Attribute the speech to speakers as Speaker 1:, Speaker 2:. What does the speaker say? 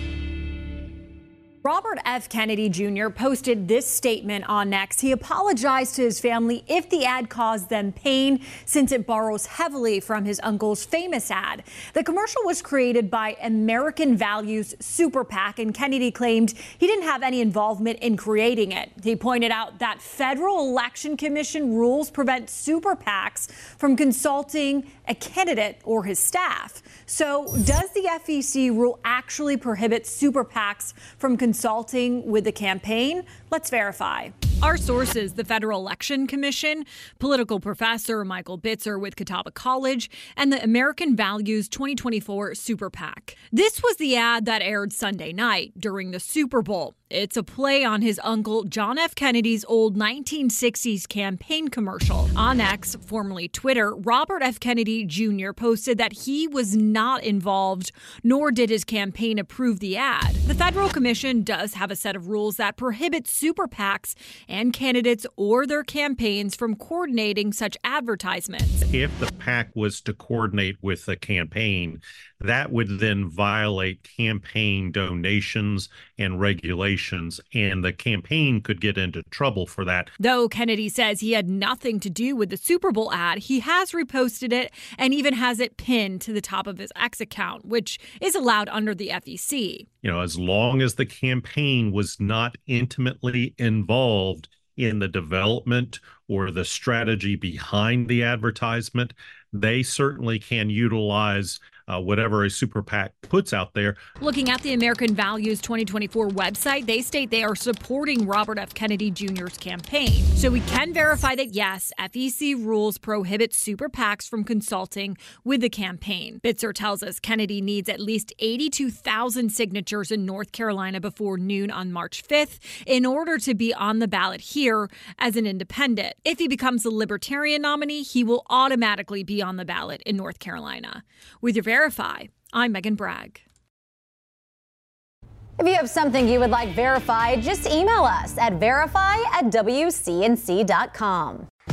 Speaker 1: Robert F. Kennedy Jr. posted this statement on X. He apologized to his family if the ad caused them pain, since it borrows heavily from his uncle's famous ad. The commercial was created by American Values Super PAC, and Kennedy claimed he didn't have any involvement in creating it. He pointed out that federal election commission rules prevent super PACs from consulting a candidate or his staff. So, does the FEC rule actually prohibit super PACs from consulting with the campaign? Let's verify. Our sources, the Federal Election Commission, political professor Michael Bitzer with Catawba College, and the American Values 2024 Super PAC. This was the ad that aired Sunday night during the Super Bowl. It's a play on his uncle John F. Kennedy's old 1960s campaign commercial. On X, formerly Twitter, Robert F. Kennedy Jr. posted that he was not involved, nor did his campaign approve the ad. The Federal Commission does have a set of rules that prohibit super PACs and candidates or their campaigns from coordinating such advertisements.
Speaker 2: If the PAC was to coordinate with the campaign, that would then violate campaign donations and regulations, and the campaign could get into trouble for that.
Speaker 1: Though Kennedy says he had nothing to do with the Super Bowl ad, he has reposted it and even has it pinned to the top of his X account, which is allowed under the FEC.
Speaker 2: You know, as long as the campaign was not intimately involved in the development or the strategy behind the advertisement, they certainly can utilize uh, whatever a super PAC puts out there.
Speaker 1: Looking at the American Values 2024 website, they state they are supporting Robert F. Kennedy Jr.'s campaign. So we can verify that yes, FEC rules prohibit super PACs from consulting with the campaign. Bitzer tells us Kennedy needs at least 82,000 signatures in North Carolina before noon on March 5th in order to be on the ballot here as an independent. If he becomes the Libertarian nominee, he will automatically be on the ballot in North Carolina. With your Verify. I'm Megan Bragg.
Speaker 3: If you have something you would like verified, just email us at verify at WCNC.com.